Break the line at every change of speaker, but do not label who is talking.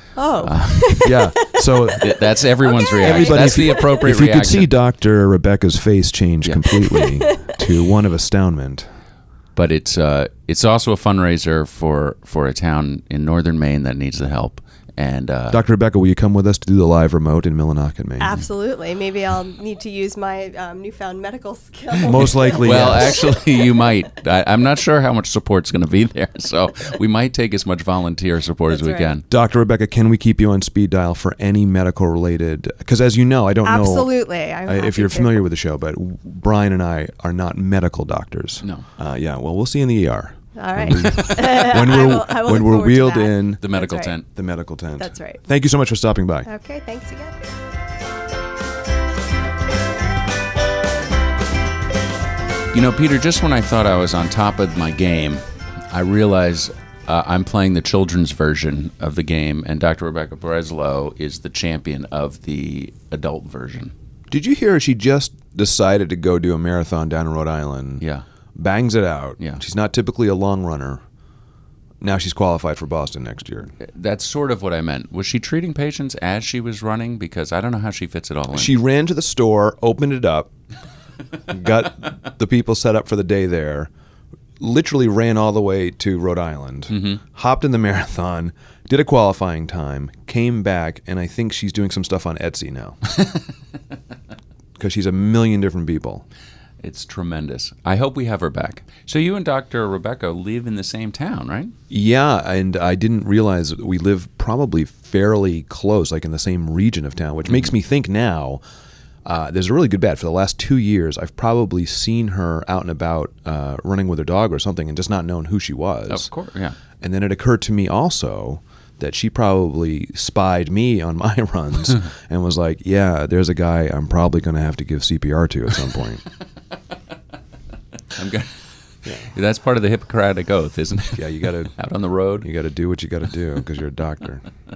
Oh,
Uh, Yeah. So
Th- That's everyone's reaction.
Everybody,
That's
if you-
the appropriate
if you
reaction.
could see Dr. Rebecca's face change completely to one of astoundment.
but it's uh, it's also a fundraiser for for a town in northern Maine that needs the help. And uh,
Dr. Rebecca, will you come with us to do the live remote in Millinocket, Maine?
absolutely. Maybe I'll need to use my um, newfound medical skill.
Most likely,
Well,
yes.
actually, you might. I, I'm not sure how much support's going to be there, so we might take as much volunteer support as
That's
we can.
right.
Dr. Rebecca, can we keep you on speed dial for any medical related? Because as you know, I don't know.
absolutely. I'm
uh,
happy
If you're
to.
familiar with the show, but Brian and I are not medical doctors.
No.
Uh, yeah. Well, we'll see you in the ER.
All right.
when
I
we're
will- I will
when we're
look forward to
wheeled
that.
in
The medical
right.
tent.
the medical tent.
That's right. Uh,
Thank you so much for stopping by.
Okay, thanks again.
You know, Peter, just when I thought I was on top of my game, I realize uh, I'm playing the children's version of the game, and Dr. Rebecca Breslow is the champion of the adult version.
Did you hear she just decided to go do a marathon down in Rhode Island?
Yeah.
Bangs it out.
Yeah.
She's not typically a long runner. Now she's qualified for Boston next year.
That's sort of what I meant. Was she treating patients as she was running? Because I don't know how she fits it all in.
She ran to the store, opened it up, got the people set up for the day there, literally ran all the way to Rhode Island, hopped in the marathon, did a qualifying time, came back, and I think she's doing some stuff on Etsy now. Because she's a million different people.
it's tremendous. I hope we have her back. So you and Dr. Rebecca live in the same town, right?
Yeah, and I didn't realize that we live probably fairly close, like in the same region of town, which
Mm.
makes me think now. Uh, there's a really good bet. For the last two years, I've probably seen her out and about uh, running with her dog or something and just not known who she was.
Of course, yeah.
And then it occurred to me also that she probably spied me on my runs and was like, yeah, there's a guy I'm probably going to have to give CPR to at some point.
I'm going That's part of the Hippocratic Oath, isn't it?
yeah, you got to.
Out on the road.
You got to do what you got to do because you're a doctor.